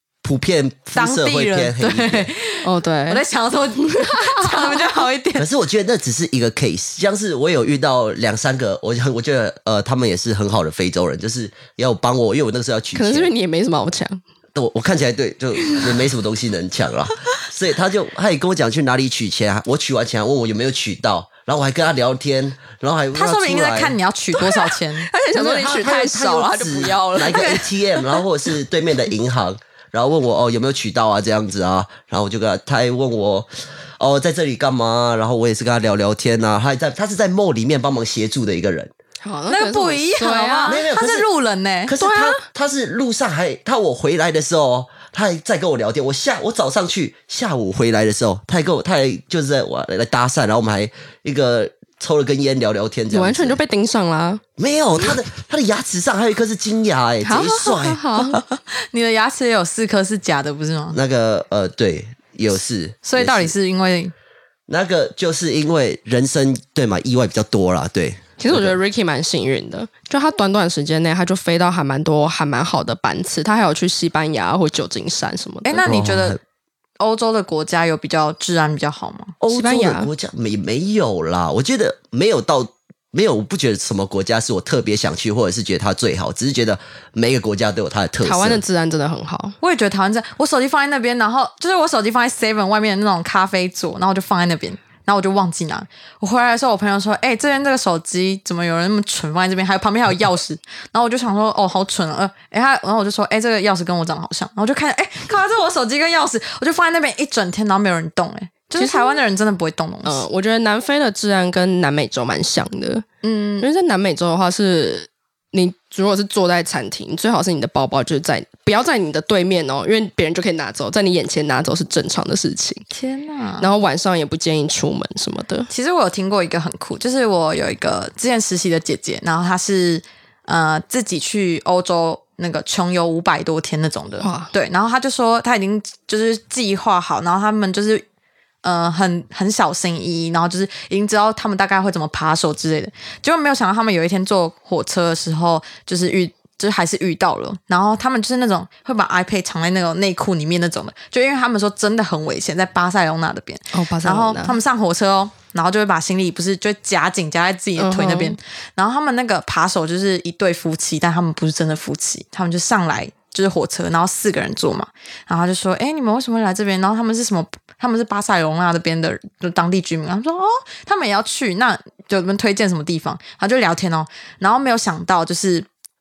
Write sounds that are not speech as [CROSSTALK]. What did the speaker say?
普遍肤当色地会偏人。黑一点。对，哦，对，我在想说讲的比较好一点可。是我觉得那只是一个 case，像是我有遇到两三个，我我觉得呃，他们也是很好的非洲人，就是要帮我，因为我那个时候要取可能是因为钱，你也没什么好抢，我我看起来对，就也没什么东西能 [LAUGHS] 抢啦，所以他就他也跟我讲去哪里取钱、啊，我取完钱还问我有没有取到，然后我还跟他聊天，然后还问他说不定出来在看你要取多少钱，而且想说你取太少了，他就不要拿了一。个 ATM，然后或者是对面的银行，然后问我哦有没有取到啊这样子啊，然后我就跟他，他还问我哦在这里干嘛、然后我也是跟他聊聊天啊，他还在他是在 mall 里面帮忙协助的一个人，好，那个不一样对好啊不没有好没有他可是是路人呢、啊可是他、他是路上还他我回来的时候。他还在跟我聊天，我下我早上去，下午回来的时候，他还跟我，他还就是在我来搭讪，然后我们还一个抽了根烟聊聊天，这你样啊完全子就被盯上啦。没有他的他的牙齿上还有一颗是金牙、 [LAUGHS] 欸，哎，好贼好帅好，好，好你的牙齿也有四颗是假的，不是吗？那个呃，对，有事。所以有到底事是因为那个就是因为人生对嘛，意外比较多啦，对。其实我觉得 Ricky 蛮幸运的，就他短短时间内他就飞到还蛮多还蛮好的班次，他还有去西班牙或旧金山什么的。哎、那你觉哇得很欧洲的国家有比较治安比较好吗？欧西洲班牙的国家没没有啦，我觉得没有到没有，我不觉得什么国家是我特别想去，或者是觉得它最好，只是觉得每个国家都有它的特色。台湾的治安真的很好，我也觉得台湾在，我手机放在那边，然后就是我手机放在 Seven 外面的那种咖啡座，然后我就放在那边，然后我就忘记拿。我回来的时候，我朋友说：“哎、这边这个手机怎么有人那么蠢放在这边？还有旁边还有钥匙。”然后我就想说：“哦，好蠢啊！”呃，哎、他，然后我就说：“哎、这个钥匙跟我长得好像。”然后我就看，哎、看到这我手机跟钥匙，我就放在那边一整天，然后没有人动、哎，就是台湾的人真的不会动东呃西，，我觉得南非的治安跟南美洲蛮像的，嗯因为在南美洲的话是，你如果是坐在餐厅，最好是你的包包就是在不要在你的对面哦，因为别人就可以拿走，在你眼前拿走是正常的事情。天哪！然后晚上也不建议出门什么的。其实我有听过一个很酷，就是我有一个之前实习的姐姐，然后她是呃自己去欧洲那个穷游五百多天那种的哇，对，然后她就说她已经就是计划好，然后他们就是。呃，很很小心翼翼，然后就是已经知道他们大概会怎么扒手之类的，结果没有想到他们有一天坐火车的时候，就是遇，就是还是遇到了，然后他们就是那种会把 iPad 藏在那个内裤里面那种的，就因为他们说真的很危险，在巴塞隆那那边，哦，巴塞然罗后那他们上火车哦，然后就会把行李不是就夹紧夹在自己的腿那边。嗯然后他们那个扒手就是一对夫妻，但他们不是真的夫妻，他们就上来就是火车，然后四个人坐嘛，然后他就说：“哎，你们为什么会来这边？”然后他们是什么？他们是巴塞隆纳那边的人就当地居民。他们说：“哦，他们也要去，那就你们推荐什么地方？”然后就聊天哦，然后没有想到就是